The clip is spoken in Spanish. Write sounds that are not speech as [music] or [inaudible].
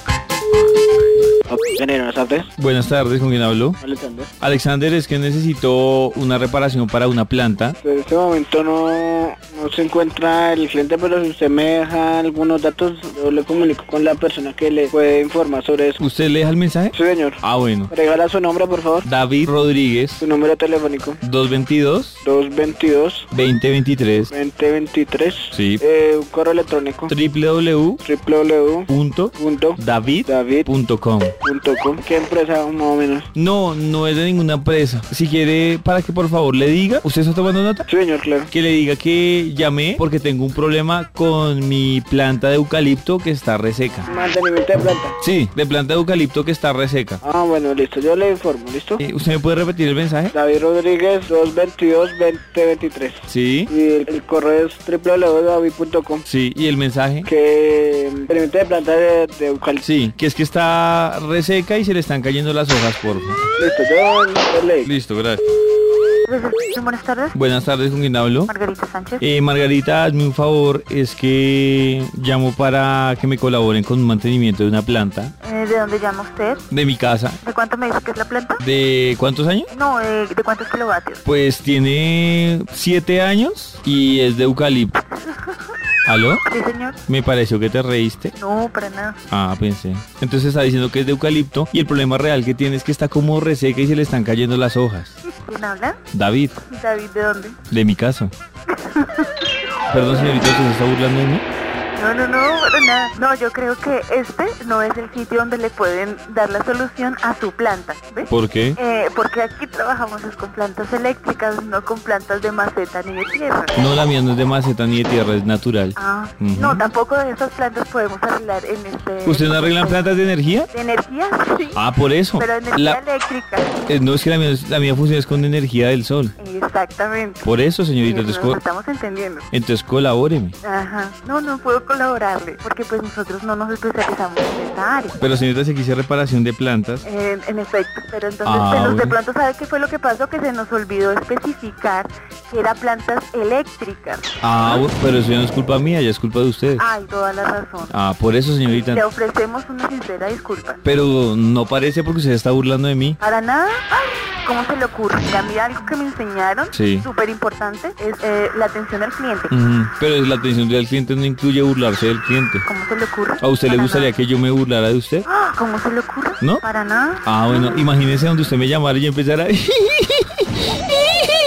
Ingeniero, buenas tardes. Buenas tardes, ¿con quién hablo? Alexander. Alexander, es que necesito una reparación para una planta. En este momento no, no se encuentra el cliente, pero si usted me deja algunos datos, yo le comunico con la persona que le puede informar sobre eso. ¿Usted le deja el mensaje? Sí, señor. Ah, bueno. Regala su nombre, por favor. David Rodríguez, Su número telefónico. 222 222-2023, 2023. Sí. Eh, un correo electrónico. www.david.com. www.david.com. ¿Qué empresa más o menos? No, no es de ninguna empresa. Si quiere, para que por favor le diga, ¿usted está tomando nota? Sí, señor, claro. Que le diga que llamé porque tengo un problema con mi planta de eucalipto que está reseca. Mantenimiento de planta. Sí, de planta de eucalipto que está reseca. Ah, bueno, listo. Yo le informo, ¿listo? Eh, ¿Usted me puede repetir el mensaje? David Rodríguez 222-2023. Sí, Y el, el correo es www.david.com. sí. ¿Y el mensaje? Que mm, permite de plantar de, de eucalipto. Sí, que es que está reseca y se le están cayendo las hojas, por favor. Listo, yo yo leí. Listo, gracias. Buenas tardes, Buenas tardes, ¿con quién hablo? Margarita Sánchez. Eh, Margarita, hazme un favor, es que llamo para que me colaboren con un mantenimiento de una planta Eh, ¿De dónde llama usted? de mi casa. ¿De cuánto me dice que es la planta? ¿De cuántos años? No, eh, ¿de cuántos kilovatios? Pues tiene siete años y es de eucalipto. ¿Aló? Sí, señor. Me pareció que te reíste. No, para nada. Ah, pensé. Entonces está diciendo que es de eucalipto y el problema real que tiene es que está como reseca y se le están cayendo las hojas. ¿Quién habla? David, David, ¿de dónde? de mi casa. Perdón, señorita, ¿usted se está burlando de mí? No, no, no, para nada. No, yo creo que este no es el sitio donde le pueden dar la solución a su planta, ¿ves? ¿Por qué? Eh, porque aquí trabajamos es con plantas eléctricas, no con plantas de maceta ni de tierra. No, la mía no es de maceta ni de tierra, es natural. Ah, Ujú. no, tampoco de esas plantas podemos arreglar en este... ¿Usted no arreglan plantas de energía? ¿De energía? Sí. Ah, por eso. Pero energía La- eléctrica. eh, no, es que la mía, la mía funciona es con energía del sol. Exactamente. Por eso, señorita, Sí, entonces, nos co- estamos entendiendo. entonces colabóreme. Ajá. No, no puedo colaborarle, porque pues nosotros no nos especializamos en esta área. Pero señorita, se quise reparación de plantas. En, en efecto, pero entonces Ah, pues, los de bueno. pronto sabe qué fue lo que pasó, que se nos olvidó especificar que era plantas eléctricas. Ah, bu- pero eso ya no es culpa mía, ya es culpa de ustedes. Ay, toda la razón. Ah, por eso, señorita. Te ofrecemos una sincera disculpa. Pero no parece porque usted está burlando de mí. Para nada, ¡ay! ¿cómo se le ocurre? Y A mí algo que me enseñaron, Sí. Mm. súper importante, es eh, la atención al cliente. Ujú, Pero la atención del cliente no incluye burlarse del cliente. ¿Cómo se le ocurre? ¿A usted le Para gustaría que yo me burlara de usted? nada. ¿Cómo se le ocurre? ¿No? Para nada. Ah, bueno, imagínese donde usted me llamara y yo empezara. [laughs] ¿Usted